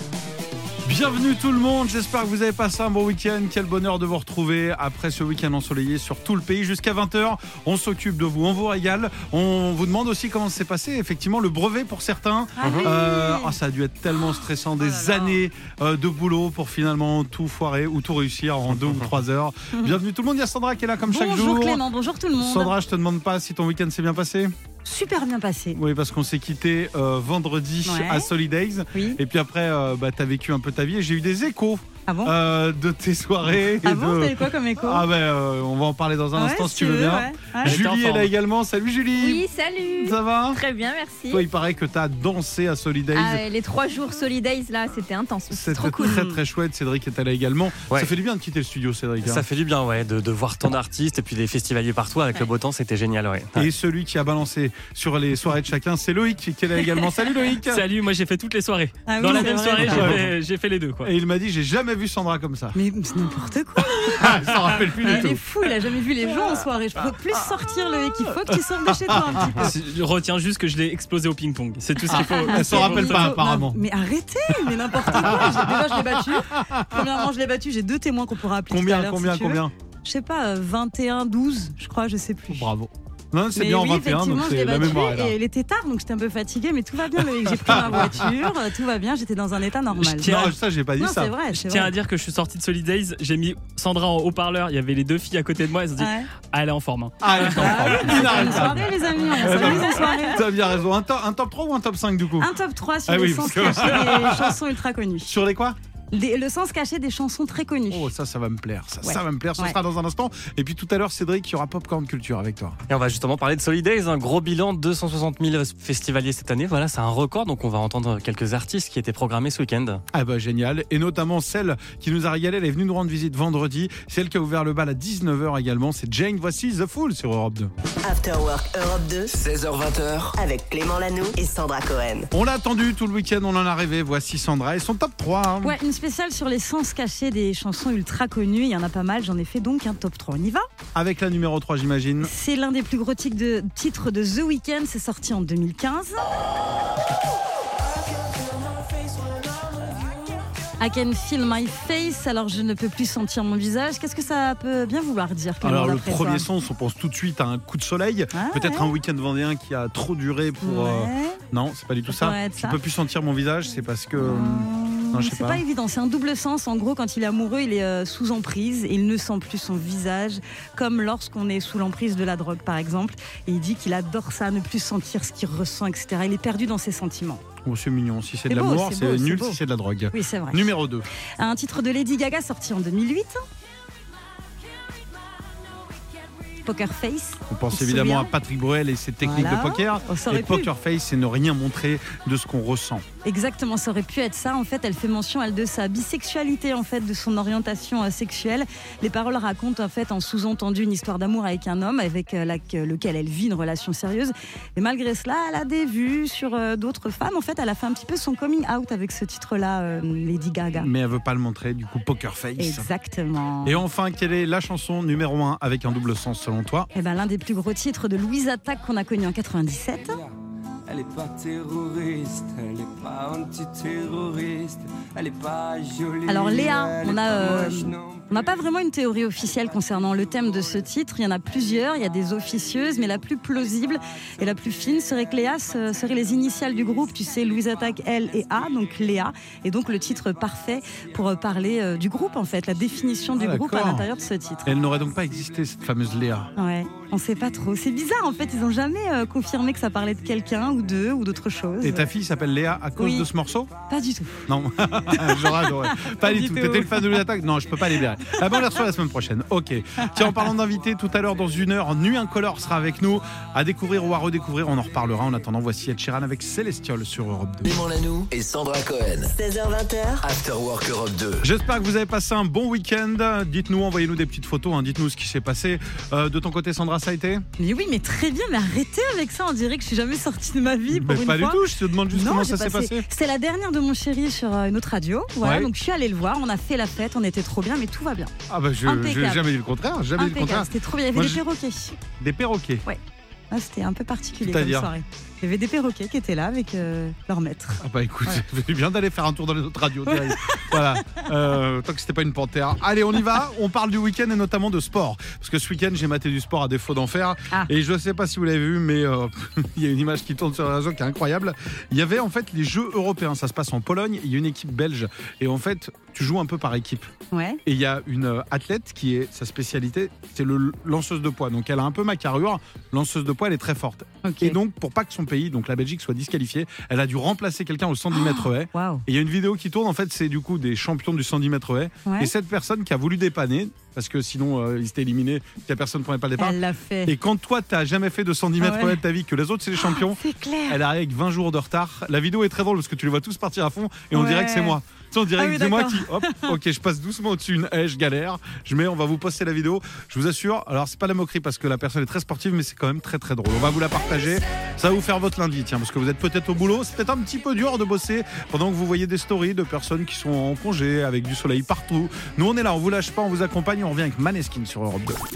Bienvenue tout le monde, j'espère que vous avez passé un bon week-end. Quel bonheur de vous retrouver après ce week-end ensoleillé sur tout le pays jusqu'à 20h. On s'occupe de vous, on vous régale. On vous demande aussi comment s'est passé effectivement le brevet pour certains. Euh, ah, ça a dû être tellement stressant, Oh des années euh, de boulot pour finalement tout foirer ou tout réussir en deux ou trois heures. Bienvenue tout le monde, il y a Sandra qui est là comme chaque bonjour jour. Clément, bonjour tout le monde. Sandra, je te demande pas si ton week-end s'est bien passé. Super bien passé. Oui, parce qu'on s'est quitté euh, vendredi Ouais. à Solidays. Oui. Et puis après, euh, bah, t'as vécu un peu ta vie et j'ai eu des échos Ah bon euh, de tes soirées. et Ah bon, de- t'avais quoi comme écho Ah ben, euh, on va en parler dans un Ouais, instant si tu veux bien. ouais. Ouais. Julie est là également. Salut Julie. Oui, salut Ça va Très bien, merci. Toi, il paraît que t'as dansé à Solidays. Ah ouais, les trois jours Solidays, là, c'était intense. C'était C'est trop cool. très très chouette. Cédric est là également. Ouais. Ça fait du bien de quitter le studio, Cédric. hein. Ah. Ça fait du bien, ouais, de, de voir tant d'artistes et puis des festivaliers partout avec le beau temps, c'était génial, ouais. Et celui qui a balancé sur les soirées de chacun, c'est Loïc qui est là également. Salut Loïc. Salut, moi j'ai fait toutes les soirées. Ah oui, Dans la c'est même vrai. soirée, j'ai Ah ouais. fait, j'ai fait les deux. Quoi. Et il m'a dit, j'ai jamais vu Sandra comme ça. Mais c'est n'importe quoi. Ah, ça rappelle plus du Il est tout. fou, il a jamais vu les gens en soirée. Je Ah. peux plus sortir le mec. Il faut que tu sortes de chez toi un petit Ah. peu. Je retiens juste que je l'ai explosé au ping-pong. C'est tout ce Ah. qu'il faut. Elle s'en rappelle pas Non, apparemment. Mais arrêtez, mais n'importe quoi. J'ai- Déjà, je l'ai battu. Premièrement, je l'ai battu. J'ai deux témoins qu'on pourra appeler. tout à Combien, l'heure, combien, si tu veux. combien Je sais pas, euh, 21, 12, je crois, je sais plus. Bravo. Non, Oh, bah, c'est Mais bien en oui, 21, donc effectivement, je c'est l'ai la mémoire. hein. est battu là. et il était tard, donc j'étais un peu fatiguée, mais tout va bien, Loïc. J'ai pris ma voiture, euh, tout va bien, j'étais dans un état normal. Je tiens Non, ça, j'ai pas dit Non, ça. c'est vrai, c'est Tiens à vrai. dire que je suis sorti de Solidays, j'ai mis Sandra en haut-parleur, il y avait les deux filles à côté de moi, elles se dit Ouais. Ah, elle est en forme. hein. Ah, attends, Bonne inarrêtable. soirée, les amis. On Eh ben, s'amuse en soirée. T'as bien raison. Un top, un top 3 ou un top 5 du coup Un top 3 sur Ah le oui, sens parce caché des chansons ultra connues. Sur les quoi Des- le sens caché des chansons très connues. Oh, ça, ça va me plaire. Ça, Ouais. ça va me plaire. Ce Ouais. sera dans un instant. Et puis tout à l'heure, Cédric, il y aura Popcorn Culture avec toi. Et on va justement parler de Solidays, un gros bilan, 260 000 festivaliers cette année, voilà, c'est un record, donc on va entendre quelques artistes qui étaient programmés ce week-end. Ah bah génial. Et notamment celle qui nous a régalé. Elle est venue nous rendre visite vendredi. Celle qui a ouvert le bal à 19h également. C'est Jane. Voici The Fool sur Europe 2. After Work Europe 2 16h20h, avec Clément Lano et Sandra Cohen. On l'a attendu tout le week-end. On en a rêvé. Voici Sandra et son top 3. hein. Ouais, une spéciale sur les sens cachés des chansons ultra connues. Il y en a pas mal, j'en ai fait donc un top 3. On y va Avec la numéro 3, j'imagine. C'est l'un des plus gros tics de- titres de The Weeknd, c'est sorti en 2015. I can feel my face, alors je ne peux plus sentir mon visage. Qu'est-ce que ça peut bien vouloir dire Clément, Alors le d'après premier toi sens, on pense tout de suite à un coup de soleil, Ah, peut-être un week-end vendéen qui a trop duré pour. euh, Ouais. Non, c'est pas du tout ça. pourrait être Je ça. peux plus sentir mon visage, c'est parce que. Euh, non, je sais C'est pas. pas. évident, c'est un double sens. En gros, quand il est amoureux, il est euh, sous emprise et il ne sent plus son visage, comme lorsqu'on est sous l'emprise de la drogue, par exemple. Et il dit qu'il adore ça, ne plus sentir ce qu'il ressent, etc. Il est perdu dans ses sentiments. Oh, c'est mignon. Si c'est de C'est beau, l'amour, c'est c'est beau, nul. c'est beau. Si c'est de la drogue. Oui, c'est vrai. Numéro 2. Un titre de Lady Gaga sorti en 2008. Poker Face. On pense se évidemment à souvient Patrick Bruel et ses techniques Voilà. de poker. Oh, ça Et aurait pu. Poker Face, c'est ne rien montrer de ce qu'on ressent. Exactement, ça aurait pu être ça. En fait, elle fait mention elle de sa bisexualité, en fait, de son orientation euh, sexuelle. Les paroles racontent en fait en sous-entendu une histoire d'amour avec un homme avec euh, laque- lequel elle vit une relation sérieuse. Et malgré cela, elle a des vues sur euh, d'autres femmes. En fait, elle a fait un petit peu son coming out avec ce titre-là, euh, Lady Gaga. Mais elle veut pas le montrer, du coup, Poker Face. Exactement. Mmh, Et enfin, quelle est la chanson numéro 1 avec un double sens selon toi Eh ben, l'un des plus gros titres de Louise Attaque qu'on a connu en 97. Elle est pas terroriste, elle est pas antiterroriste, elle est pas jolie. Alors, Léa, elle on est a, pas euh, moche non On n'a pas plus. vraiment une théorie officielle concernant le thème de ce titre. Il y en a plusieurs, il y a des officieuses, mais la plus plausible et la plus fine serait que Léa ce serait les initiales du groupe. Tu sais, Louise Attaque, L et A, donc Léa. Et donc le titre parfait pour euh, parler euh, du groupe, en fait, la définition du Ah, groupe à d'accord. l'intérieur de ce titre. Elle n'aurait donc pas existé, cette fameuse Léa. Ouais, on sait pas trop. C'est bizarre, en fait, ils n'ont jamais euh, confirmé que ça parlait de quelqu'un ou d'eux ou d'autre chose. Et ta fille s'appelle Léa à cause Euh. Oui. de ce morceau Pas du tout. Non, j'aurais adoré. Pas du tout. T'étais le fan de Louis Attaque Non, je peux pas libérer. Ah La bonne reçoit la semaine prochaine. Ok. Tiens, en parlant d'invités, tout à l'heure, dans une heure, Nuit Incolore sera avec nous. À découvrir ou à redécouvrir, on en reparlera. En attendant, voici Ed Sheeran avec Célestial sur Europe 2. Clément Lanoux et Sandra Cohen. 16h20h, After Work Europe 2. J'espère que vous avez passé un bon week-end. Dites-nous, envoyez-nous des petites photos, hein. dites-nous ce qui s'est passé. Euh, de ton côté, Sandra, ça a été Mais oui, mais très bien, mais arrêtez avec ça. On dirait que je suis jamais sortie de ma vie pour Mais une Pas fois. du tout, je te demande juste Non, comment j'ai ça s'est passé. C'était la dernière de mon chéri sur euh, une autre radio. Voilà, Ouais. donc je suis allée le voir. On a fait la fête, on était trop bien, mais tout va bien. Ah bah, je Impeccable. j'ai jamais dit le contraire, jamais dit le Impeccable, contraire. c'était trop bien. Il y avait Moi, des je- perroquets. Des perroquets. Ouais. Ah, c'était un peu particulier comme C'est-à-dire soirée. Il y avait des perroquets qui étaient là avec euh, leur maître. Ah bah écoute, c'est bien d'aller faire un tour dans les autres radios. direct. voilà, Euh, tant que c'était pas une panthère. Allez, on y va. On parle du week-end et notamment de sport. Parce que ce week-end, j'ai maté du sport à défaut d'en faire. Ah. Et je sais pas si vous l'avez vu, mais euh, il y a une image qui tourne sur les réseaux qui est incroyable. Il y avait en fait les Jeux européens. Ça se passe en Pologne. Il y a une équipe belge. Et en fait, tu joues un peu par équipe. Ouais. Et il y a une euh, athlète qui est sa spécialité, c'est le lanceuse de poids. Donc elle a un peu ma carrure. Lanceuse de poids, elle est très forte. Ok. Et donc, pour pas que son pays, donc la Belgique, soit disqualifiée, elle a dû remplacer quelqu'un au 110 mètres haies. Waouh. Et il y a une vidéo qui tourne, en fait, c'est du coup des champions du 110 mètres haies. Ouais. Et cette personne qui a voulu dépanner, parce que sinon, euh, il s'était éliminé, la personne ne prenait pas le départ. Elle l'a fait. Et quand toi, t'as jamais fait de 110 mètres Ah ouais. haies de ta vie, que les autres, c'est les champions, C'est clair. elle arrive avec 20 jours de retard. La vidéo est très drôle parce que tu les vois tous partir à fond et on Ouais. dirait que c'est moi. Tu sais, on dirait Ah que oui, c'est moi qui. d'accord. Hop, ok, je passe doucement au-dessus d'une haie, je galère. Je mets, on va vous poster la vidéo. Je vous assure, alors c'est pas la moquerie parce que la personne est très sportive, mais c'est quand même très très drôle. On va vous la partager. Ça va vous faire votre lundi, tiens, parce que vous êtes peut-être au boulot. C'est peut-être un petit peu dur de bosser pendant que vous voyez des stories de personnes qui sont en congé avec du soleil partout. Nous, on est là, on vous lâche pas, on vous accompagne. On revient avec Maneskin sur Europe 2.